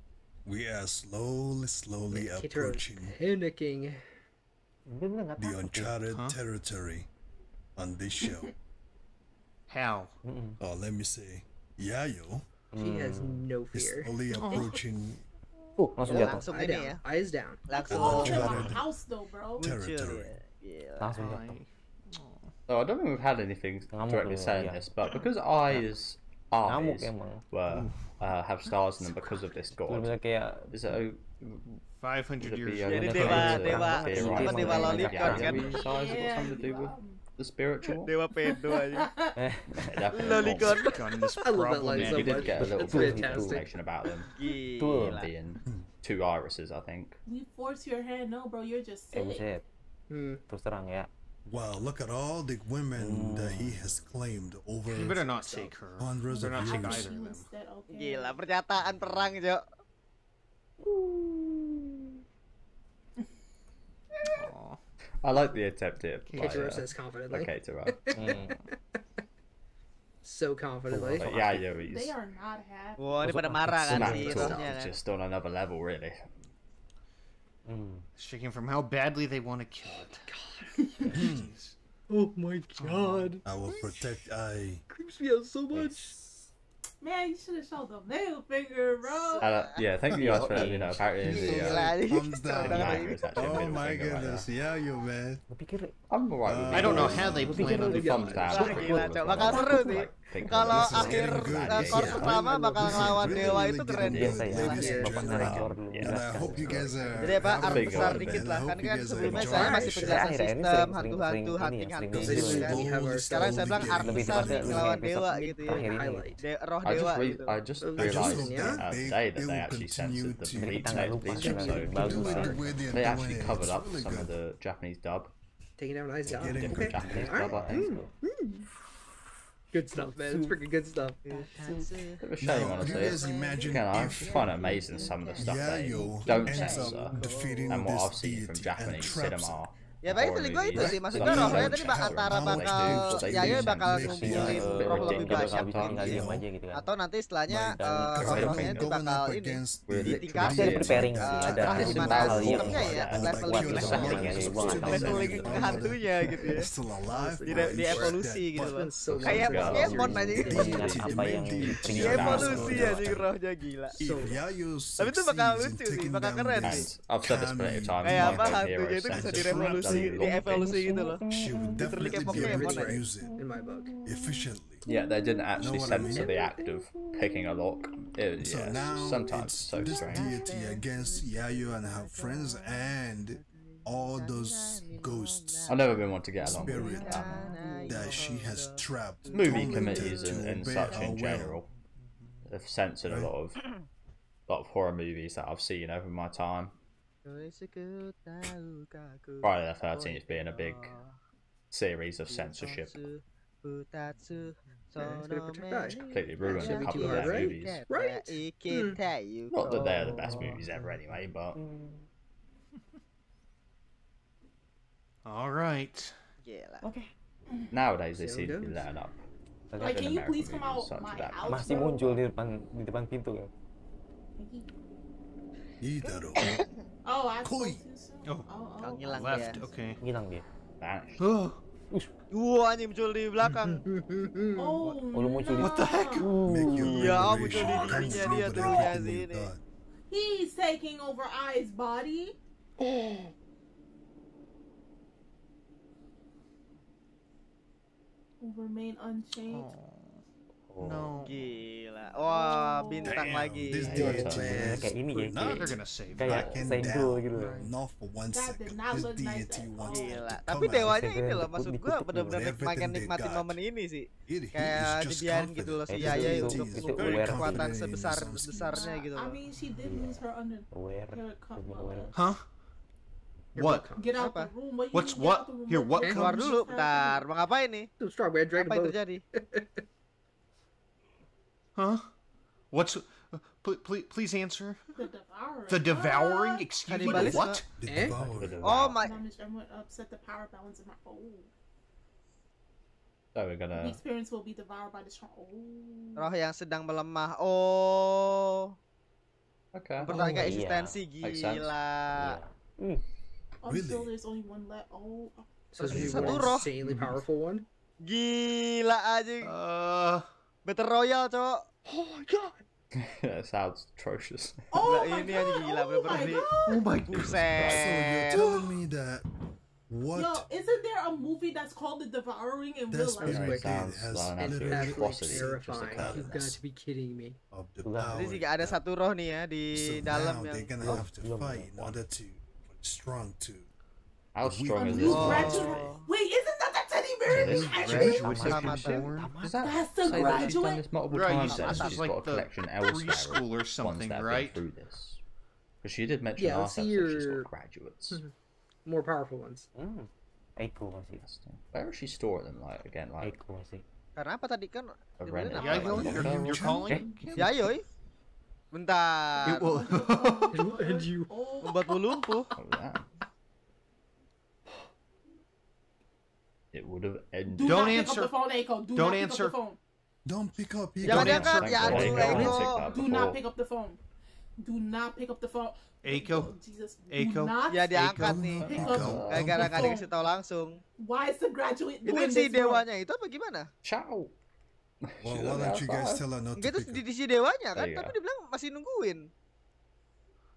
We are slowly, slowly Keitaro's approaching panicking. the uncharted Huh? territory on this show. How? Mm-mm. oh, let me say, Yayo She has no is fear. slowly approaching uh langsung Ya, jatuh langsung Eye ini down. ya Eyes down. langsung Oh, Uncharted. in my house though, bro. muncul territory. ya Gila. langsung jatuh so I don't think we've had anything directly saying this, but because eyes, ngamuk eyes were uh, have stars in them because of this god. Is it a 500 years be ago. a Jadi link dewa- dewa- the apa, right dewa mind, kan? Size got something to do with the spiritual. dewa pedo aja Definitely Lolicon. I love that line so We problematic. did much. get a little It's bit of fantastic. information about them gila being two irises, I think. You force your hand, no, bro. You're just sick. buset Hmm. terus terang ya Wow, look at all the women that he has claimed over You better not take her. hundreds Better of not take either of them. instead, okay. gila pernyataan perang Jo Aw. I like the attempt here by, uh, says by confidently. Keitaro. Hmm. So confidently. But yeah, yeah, They are not happy. wah ini pada marah kan Smack si talk rohnya is kan just on another level, really. Hmm. Shaking from how badly they want to kill it. Jeez. Oh my god. I will protect I. Creeps me out so much. Man, you should have showed the middle finger, bro. Uh, yeah, thank you guys for letting me know. Apparently, the, uh, ini Thumbs down. is actually Oh my finger right goodness, there. Yayo, man. gue I'm alright Uh, I don't know how they down. plan on The doing thumbs down. Kalau akhir eh, core pertama bakal ngelawan Dewa itu keren biasa ya. Jadi apa art besar dikit lah. Kan kan sebelumnya saya masih penjelasan sistem hantu-hantu hunting-hunting kan Sekarang saya bilang art besar ngelawan Dewa gitu ya. Gitu ya. Roh Dewa. I just gitu. realized that day that they actually censored the retail edition, so they actually covered up some of the Japanese dub. Taking out an eyes out. Different Good stuff, man. It's freaking good stuff. Bit of a Now, shame, do you honestly. guys imagine Again, I find it amazing some of the stuff they don't censor and what I've seen from Japanese traps cinema. Ya baik oh, gue itu sih. Maksudnya roh ya, ya tadi bak antara bakal Yayo bakal ngumpulin roh lebih banyak. Gitu. Atau nanti setelahnya eh, rohnya itu bakal ini ditingkatin dari preparing sih ada yang mana ya level gitu. leveling hantunya gitu. ya. Tidak dievolusi gitu. Kayak Pokemon aja gitu. Apa yang dievolusi ya di rohnya gila. Tapi itu bakal lucu sih, bakal keren sih. Kayak apa hantunya itu bisa direvolusi doesn't di gitu loh she would definitely kayak be able to use it In my book. efficiently. Yeah, they didn't actually Know what I censor mean? the act of picking a lock. It, So yeah, now sometimes it's so this strange. deity against Yayo and her friends and all those ghosts I've never been one to get along with spirit um, that she has trapped. movie committees and, and such in general. They've censored a lot of lot of horror movies that I've seen over my time. Friday the Thirteenth being a big series of censorship, Yeah, it's gonna protect completely ruined a Shouldn't be couple too of hard, their right? movies. Right? Not that they're the best movies ever, anyway, but All right. Okay. nowadays they See seem it to be letting up. Like, can you please come out my house? masih muncul di depan di depan pintu kan Idaro. Oh, I Koi. spoke too soon. Oh. oh, oh. ngilang Left. dia. Okay. hilang dia Vanished. Oh. Wah, anjing muncul di belakang. Oh, Oh, lu muncul di- no. What the heck? Make your Iya, revelation muncul di come dirinya dia tuh, everything Yazi you've ini. done. He's taking over I's body. Will remain unchanged. Oh. Oh, no. Gila. Wah, oh, bintang Damn, lagi. Kayak ini ya. Kayak Senju gitu. Gila. Tapi dewanya ini loh maksud gua benar-benar makin nikmatin momen ini sih. Kayak dibiarin gitu loh si Yaya untuk untuk kekuatan sebesar besarnya gitu. I mean she did lose her under. Aware. Hah? What? Get out apa? the room. What What's what? Here, what? Keluar dulu, bentar. Mau ngapain nih? Strawberry Dragon Apa yang terjadi? Huh? What's? Uh, pl- pl- please answer. The devourer. The devouring. Ah. Excuse me. Cannibalism. What? The Eh? devourer. Oh my. Damage and would upset the power balance of my. Oh. So we're The gonna. experience will be devoured by the strong. Oh. Roh yang sedang melemah. Oh. Okay. Mempertahankan iya. eksistensi Makes sense. gila. Iya. Hmm. Until Really? there's only one left. Oh. So it's Satu one roh. insanely powerful one. Gila aja. Uh. Battle Royale, cok. Oh my god. that sounds atrocious. Oh, oh my ini god. aja gila, oh bener-bener my god. Oh my. So you're telling me that what Yo, isn't there a movie that's called The Devouring in real That's life? pretty Like, good. has It's literally atrocity. terrifying. occurred. You've got to be kidding me. of the Udah. power. Jadi sih ada satu roh nih ya di So dalam now yang they're gonna have to fight in order to strong to. How strong is new this? Oh. graduate. Wait, This Actually, graduate Tamatan. system? Does that That's the say that she's done graduate. this multiple Right, you times? said this was like got a the collection elsewhere. preschool or something, ones that have right? Through this. Because she did mention Yeah, last let's see episode she's your- got graduates. More powerful ones. Hmm. Eiko masih. Interesting. Where is she storing them? Like again, like Eiko masih. Karena apa tadi kan? a Sebenarnya rented nama Yeah, you're, you're, you're calling. Ya, yoi. Bentar. It will. And you. Membuatmu lumpuh. Oh, yeah. It would have ended. do Don't not answer. pick up the phone, Echo. Do Don't not answer. pick up the phone. Don't pick up. Jangan Don't diangkat. answer. Do not pick up the phone. Do not pick up the phone. Echo. Oh, Jesus. Not. Ya diangkat nih. Gara-gara the dikasih tahu langsung. Why is the graduate Itu si dewanya itu apa gimana? Ciao. Well, why don't you guys tell her not to itu pick up? di si dewanya kan, you tapi dia bilang masih nungguin.